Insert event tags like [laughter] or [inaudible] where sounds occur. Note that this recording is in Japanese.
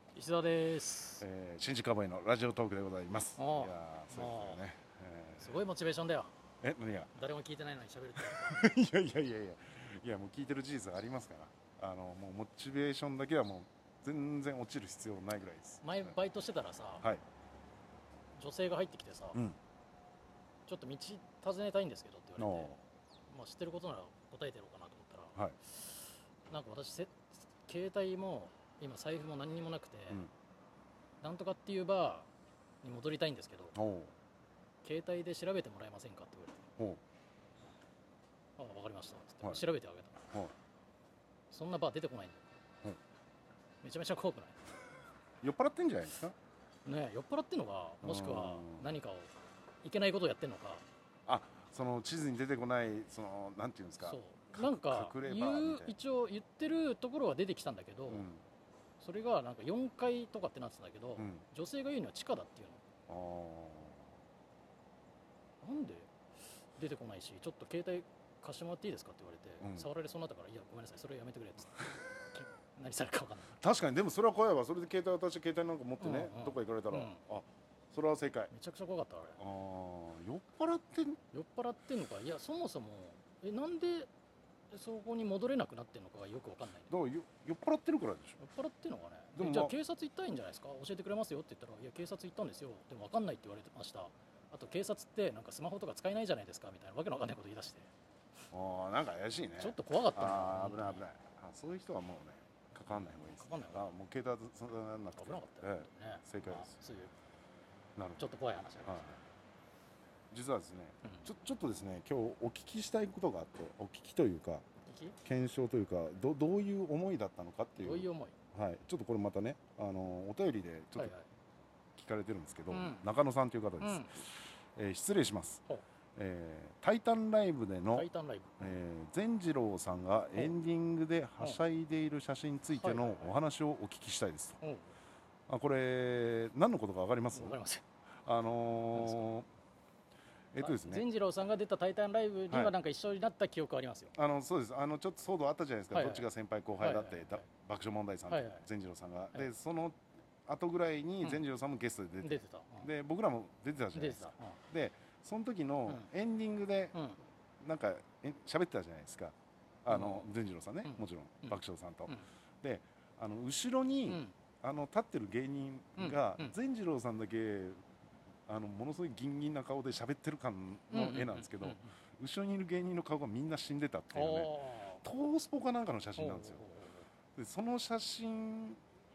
石田です、えー新宿アボーイのラジオトークでございますいやおーうそうですよねすごいモチベーションだよえーえ何が [laughs] 誰も聞いてないのに喋るっていやいやいやいやいやもう聞いてる事実がありますからあのもうモチベーションだけはもう全然落ちる必要ないぐらいです前はいバイトしてたらさ、はい女性が入ってきてさ、うんちょっと道尋ねたいんですけどって言われのて、まあ、知ってることなら答えてやろうかなと思ったら、はいなんか私せ携帯も今財布も何にもなくて、うんなんとかっていうバーに戻りたいんですけどおう携帯で調べてもらえませんかって言われておうああ分かりましたってはいって調べてあげたおうそんなバー出てこないんだよ、うんめちゃめちゃ怖くない酔っ払ってんじゃないですかねえ酔っ払ってんのかもしくはうん何かをいけないことをやってんのかその地図に出てこないそのなんていうんですかそうかなんか隠れバー言みうたいな一応言ってるところは出てきたんだけど、うんそれがなんか4階とかってなってたんだけど、うん女性が言うには地下だっていうあのなんで出てこないしちょっと携帯貸してもらっていいですかって言われて、うん触られそうになったからいやごめんなさいそれやめてくれっつって [laughs] き何されるか分かんないー確かにでもそれは怖いわそれで携帯渡して携帯なんか持ってね、うんうんどっか行かれたら、うんあそれは正解めちゃくちゃ怖かったあれああ酔っ払ってん酔っ払ってんのかいやそもそもえなんでそこに戻れなくなってんのかがよく分かんないんだよだからよ酔っ払ってるからでしょ酔っ払ってんのかねでもえじゃあまあ警察行ったらいいんじゃないですか教えてくれますよって言ったらいや警察行ったんですよでも分かんないって言われてましたあと警察ってなんかスマホとか使えないじゃないですかみたいなわけのわかんないこと言い出してああなんか怪しいねちょっと怖かったああ危ない本危ないあそういう人はもうねかかんない方がいいですかかんないあもう携帯そんなになく当てに危なかったよ、えね正解ですまあそういうえなるちほょっと怖い話だけどどはい実はですねうんちょちょっとですね今日お聞きしたいことがあってお聞きというかいき検証というかどどういう思いだったのかっていうどういう思いはい、ちょっとこれまたねあのお便りでちょはっいと聞かれてるんですけど、うん中野さんという方です、はい、えー失礼しますほう、えータイタンライブでうん、のタイタンライブ、えー善次郎さんがエンディングではしゃいでいる写真についてはいのはいはいお話をお聞きしたいですとうん、あこれ何のことか分かります分かりませんあのー、えっとですね善次郎さんが出た「タイタンライブ」にははいなんか一緒になった記憶ありますよ、あのそうですあのちょっと騒動あったじゃないですか、はいはどいっちが先輩後輩だって、はいはいはいだ爆笑問題さんとはいはい善次郎さんが、いでその後ぐらいにうん善次郎さんもゲストで出て出、てた、うんで僕らも出てたじゃないで出てすたかでその時のエンディングでうん、うんなんかえ喋ってたじゃないですかあの善次郎さんね、うんもちろん、うん爆笑さんと、うんであの後ろに、うんあの立ってる芸人がうんうん善次郎さんだけあのものすごいギンギンな顔で喋ってる感の絵なんですけどうう後ろにいる芸人の顔がみんな死んでたっていううんねおートースポかなんかの写真なんですよでその写真